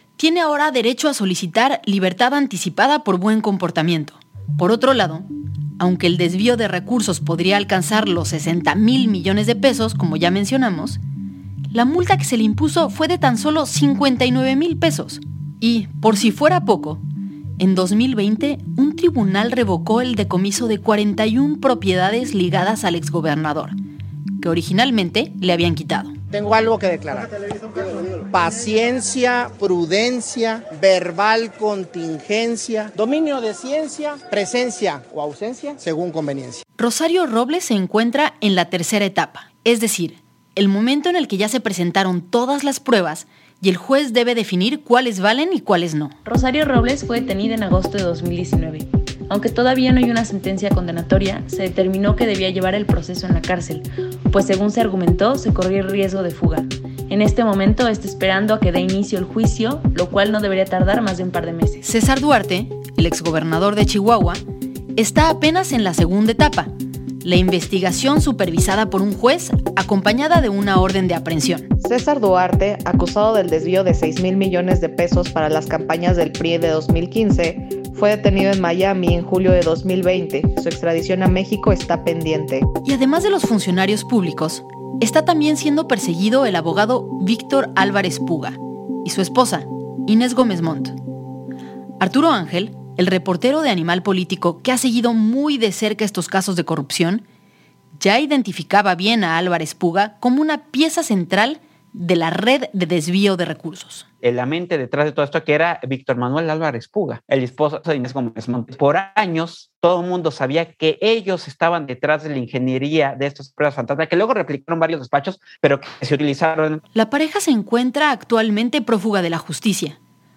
tiene ahora derecho a solicitar libertad anticipada por buen comportamiento. Por otro lado, aunque el desvío de recursos podría alcanzar los 60 mil millones de pesos, como ya mencionamos, la multa que se le impuso fue de tan solo 59 mil pesos. Y, por si fuera poco, en 2020, un tribunal revocó el decomiso de 41 propiedades ligadas al exgobernador, que originalmente le habían quitado. Tengo algo que declarar. Paciencia, prudencia, verbal contingencia, dominio de ciencia, presencia o ausencia, según conveniencia. Rosario Robles se encuentra en la tercera etapa, es decir, el momento en el que ya se presentaron todas las pruebas y el juez debe definir cuáles valen y cuáles no. Rosario Robles fue detenida en agosto de 2019. Aunque todavía no hay una sentencia condenatoria, se determinó que debía llevar el proceso en la cárcel, pues según se argumentó, se corría el riesgo de fuga. En este momento está esperando a que dé inicio el juicio, lo cual no debería tardar más de un par de meses. César Duarte, el exgobernador de Chihuahua, está apenas en la segunda etapa, la investigación supervisada por un juez acompañada de una orden de aprehensión. César Duarte, acusado del desvío de 6 mil millones de pesos para las campañas del PRI de 2015, fue detenido en Miami en julio de 2020. Su extradición a México está pendiente. Y además de los funcionarios públicos, está también siendo perseguido el abogado Víctor Álvarez Puga y su esposa, Inés Gómez Montt. Arturo Ángel el reportero de Animal Político, que ha seguido muy de cerca estos casos de corrupción, ya identificaba bien a Álvarez Puga como una pieza central de la red de desvío de recursos. La mente detrás de todo esto que era Víctor Manuel Álvarez Puga, el esposo de Inés Gómez Montes. Por años todo el mundo sabía que ellos estaban detrás de la ingeniería de estas pruebas fantasmas, que luego replicaron varios despachos, pero que se utilizaron. La pareja se encuentra actualmente prófuga de la justicia